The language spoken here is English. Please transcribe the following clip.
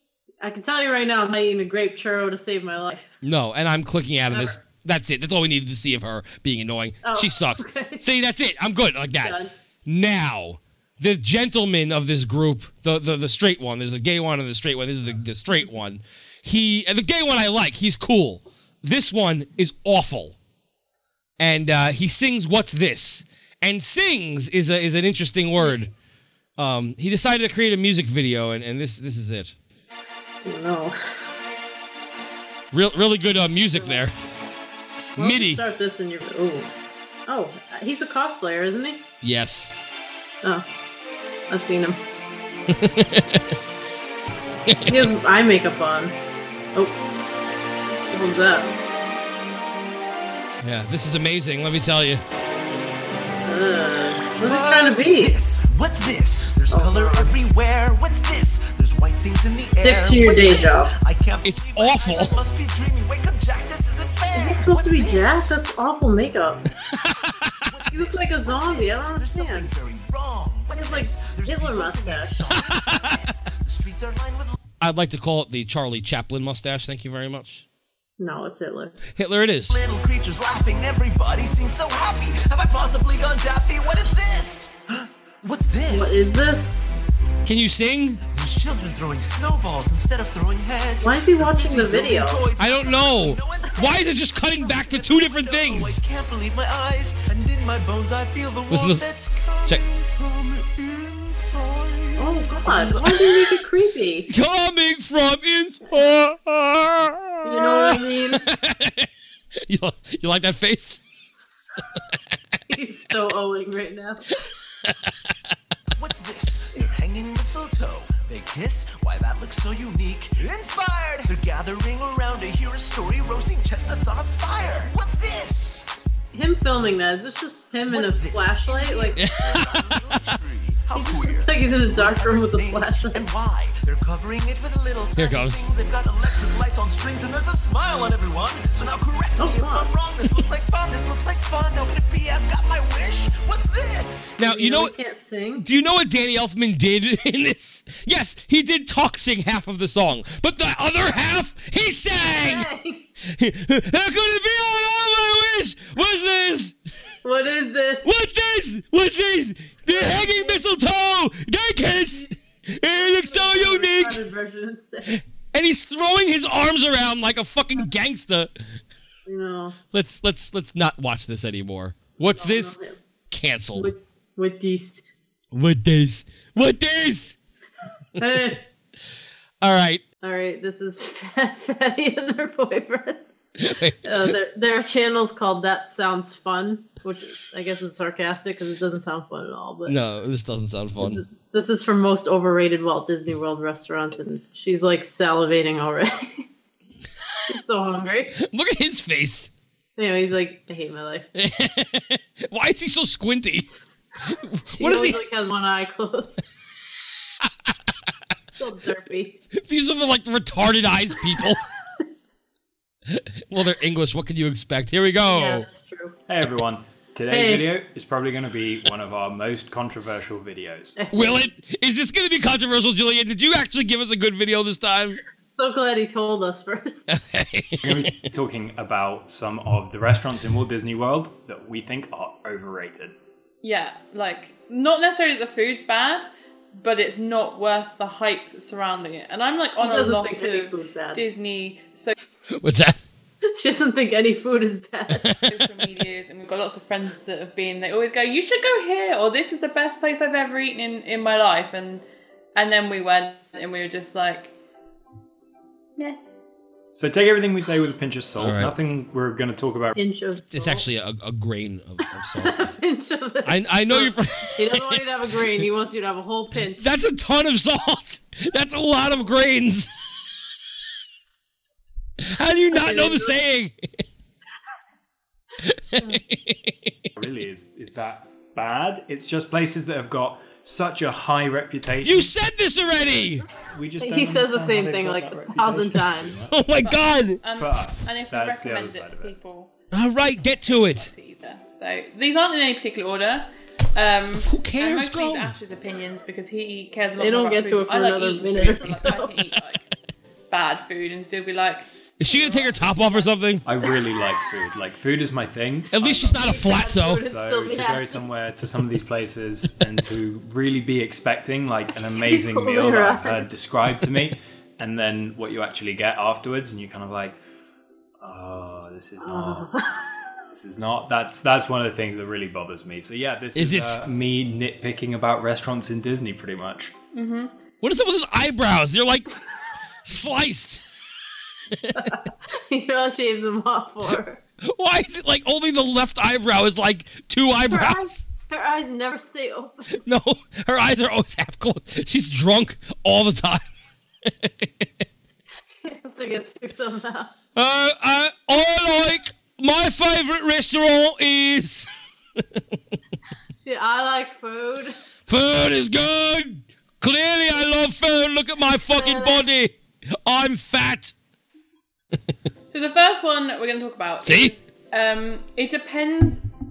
I can tell you right now, I'm not eating a grape churro to save my life. No, and I'm clicking out of this. That's it. That's all we needed to see of her being annoying. Oh, she sucks. okay. See, that's it. I'm good like that. Done. Now, the gentleman of this group, the, the the straight one. There's a gay one and the straight one. This is the, the straight one. He and the gay one I like. He's cool. This one is awful. And uh, he sings "What's This?" and sings is a, is an interesting word. Um, he decided to create a music video, and, and this this is it. No. Real really good uh, music there. Well, MIDI. Start this in your. Ooh. Oh, he's a cosplayer, isn't he? Yes. Oh, I've seen him. he has eye makeup on. Oh, what was that? Yeah, this is amazing. Let me tell you. Ugh. Uh, What's it trying to be? Oh, What's this? There's color everywhere. What's this? There's white things in the Stick air. to your What's day this? job. I can't it's awful. I must be dreaming. Wake up, Jack. This isn't fair. He's supposed to be Jack? That's awful makeup. he looks like a zombie. I don't understand. He has like Hitler mustache. I'd like to call it the Charlie Chaplin mustache. Thank you very much. No, it's Hitler. Hitler, it is. Little creatures laughing. Everybody seems so happy. Have I possibly gone daffy? What is this? What's this? What is this? Can you sing? There's children throwing snowballs instead of throwing heads. Why is he watching the video? I don't know. Why is it just cutting back to two different I things? can't believe my eyes, and in my bones I feel the Listen warmth to that's check. Oh God! Why did you make it creepy? Coming from inside. You know what I mean? you, you like that face? He's so owing right now. What's this? They're hanging mistletoe. They kiss? Why that looks so unique. Inspired! They're gathering around to hear a story, roasting chestnuts on a fire. What's this? Him filming that, is this just him in a flashlight? Like, he just looks like he's in his dark room with a flashlight. And why? They're covering it with little Here it goes. things. They've got electric lights on strings, and there's a smile on everyone. So now correct Oh, me if I'm wrong. This looks like fun. This looks like fun. Now can it be? I've got my wish. What's this? Now you know. Can't sing. Do you know what Danny Elfman did in this? Yes, he did talk sing half of the song, but the other half he sang. How could it be all my wish? What's this? What is this? What's this? What's this? The hanging mistletoe. They kiss. It looks so unique. Retarded version instead. And he's throwing his arms around like a fucking gangster. You know, Let's let's let's not watch this anymore. What's this? Cancelled. with these. What this? What this? Hey. All right. All right, this is Fatty and her boyfriend. Uh, their, their channel's called That Sounds Fun, which I guess is sarcastic because it doesn't sound fun at all. But No, this doesn't sound fun. this is from most overrated Walt Disney World restaurants, and she's like salivating already. she's so hungry. Look at his face. Anyway, he's like, I hate my life. Why is he so squinty? She What is always, he? Like has one eye closed. Still derpy. These are the like retarded eyes people. well, they're English. What can you expect? Here we go. Hey everyone. Today's Hey. video is probably going to be one of our most controversial videos. Will it? Is this going to be controversial, Julian? Did you actually give us a good video this time? So glad he told us first. We're going to be talking about some of the restaurants in Walt Disney World that we think are overrated. Yeah, like not necessarily the food's bad, but it's not worth the hype surrounding it. And I'm like on Who a doesn't lot think any food's of bad? Disney so What's that? She doesn't think any food is bad. social medias, and we've got lots of friends that have been. They always go, "You should go here," or "This is the best place I've ever eaten in in my life." And and then we went, and we were just like, "Meh." So take everything we say with a pinch of salt. Nothing we're going to talk about. It's Oh. actually a, a grain of, of salt. pinch of it. I, I know you. From, He doesn't want you to have a grain. He wants you to have a whole pinch. that's a ton of salt. That's a lot of grains. How do you not know the saying? really is is that bad? It's just places that have got such a high reputation. You said this already. We just He says the same thing like a thousand times. Oh my god! And, For us, and if we that's the other recommend it to people, All right, get to it. So these aren't in any particular order. Um, Who cares? Go. Ash's opinions because he cares a lot They don't more about get to food. it for I like another eating minute food, or but, like, I can eat like bad food and still be like, Is she gonna take her top off or something? I really like food. Like food is my thing. At least she's not a flatzo. So to go somewhere to some of these places and to really be expecting like an amazing Totally meal that I've right. heard described to me, and then what you actually get afterwards, and you're kind of like, oh, this is not. This is not. That's that's one of the things that really bothers me. So yeah, this Is is, it- uh, me nitpicking about restaurants in Disney, pretty much. mm-hmm. What is up with his eyebrows? They're like sliced. You don't shave them off for. her. Why is it like only the left eyebrow is like two eyebrows? Her eyes never stay open. No, her eyes are always half closed. She's drunk all the time. She has to get through somehow. Uh, uh, I like my favorite restaurant is She, I like food. food is good. Clearly, I love food. Look at my fucking body. I'm fat. So the first one we're going to talk about. See? Um, it depends,